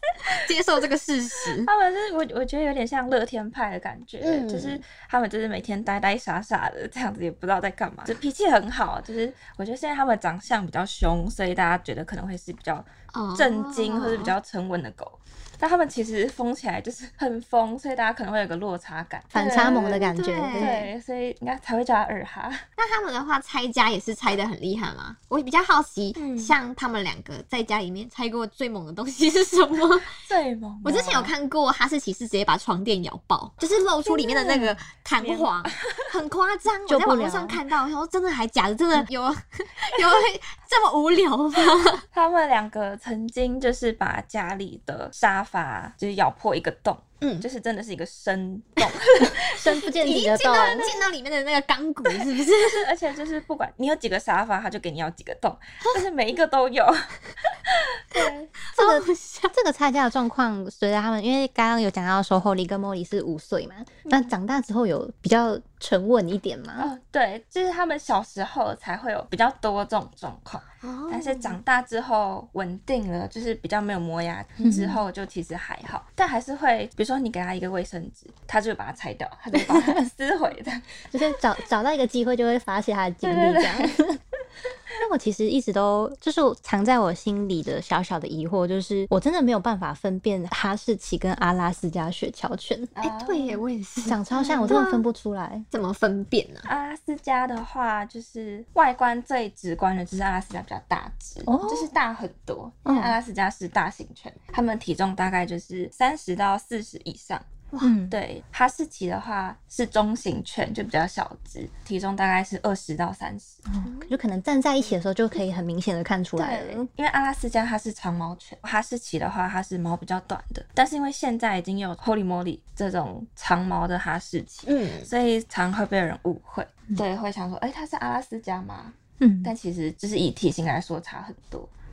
接受这个 事实。他们是我我觉得有点像乐天派的感觉，嗯就是他们就是每天呆呆傻傻的这样子，也不知道在干嘛，就脾气很好。就是我觉得现在他们长相比较凶，所以大家觉得可能会是比较哦震惊或者比较沉稳的狗。但他们其实疯起来就是很疯，所以大家可能会有个落差感。反差萌的感觉。对对，所以应该才会叫他 二哈。那他们的话拆家也是拆的很厉害吗？我比较好奇，嗯像他们两个在家里面拆过最猛的东西是什 么？最猛的！我之前有看过哈士奇是直接把床垫咬爆，就是露出里面的那个弹簧，很夸张。 救我在不网络了上看到，然后真的还假的，真的有有这么无聊吗？ 他们两个曾经就是把家里的沙发就是咬破一个洞，嗯就是真的是一 个深洞，深不见已底经的进洞到，进到里面的那个钢骨 是不就是？是而且就是不管你有几个沙发，他就给你咬几个 洞，但是每一个都有。 这个好笑 这个差价的状况，随着他们，因为刚刚有讲到说，后里跟莫里是五岁嘛，那嗯长大之后有比较沉稳一点嘛，哦，对，就是他们小时候才会有比较多这种状况，哦但是长大之后稳定了，就是比较没有磨牙嗯之后，就其实还好，但还是会，比如说你给他一个卫生纸，他就会把它拆掉，他就会把它 撕毁的。 就是找找到一个机会就会发泄他的精力对对对这样。 那我其实一直都就是藏在我心里的小小的疑惑，就是我真的没有办法分辨哈士奇跟阿拉斯加雪橇 犬哎 哎、对耶，我也是。长超像，我真的分不出来。怎么分辨呢、阿拉斯加的话，就是外观最直观的就是阿拉斯加比较大只，哦就是大很多。嗯因为阿拉斯加是大型犬，它们体重大概就是三十到四十以上。嗯，对，哈士奇的话是中型犬，就比较小只，体重大概是二十到三十。就可能站在一起的时候就可以很明显的看出来对了。，因为阿拉斯加它是长毛犬，哈士奇的话它是毛比较短的，但是因为现在已经有 Holy Moly 这种长毛的哈士奇，嗯，所以常会被人误会，对，会想说，哎、它是阿拉斯加吗？嗯，但其实就是以体型来说差很多。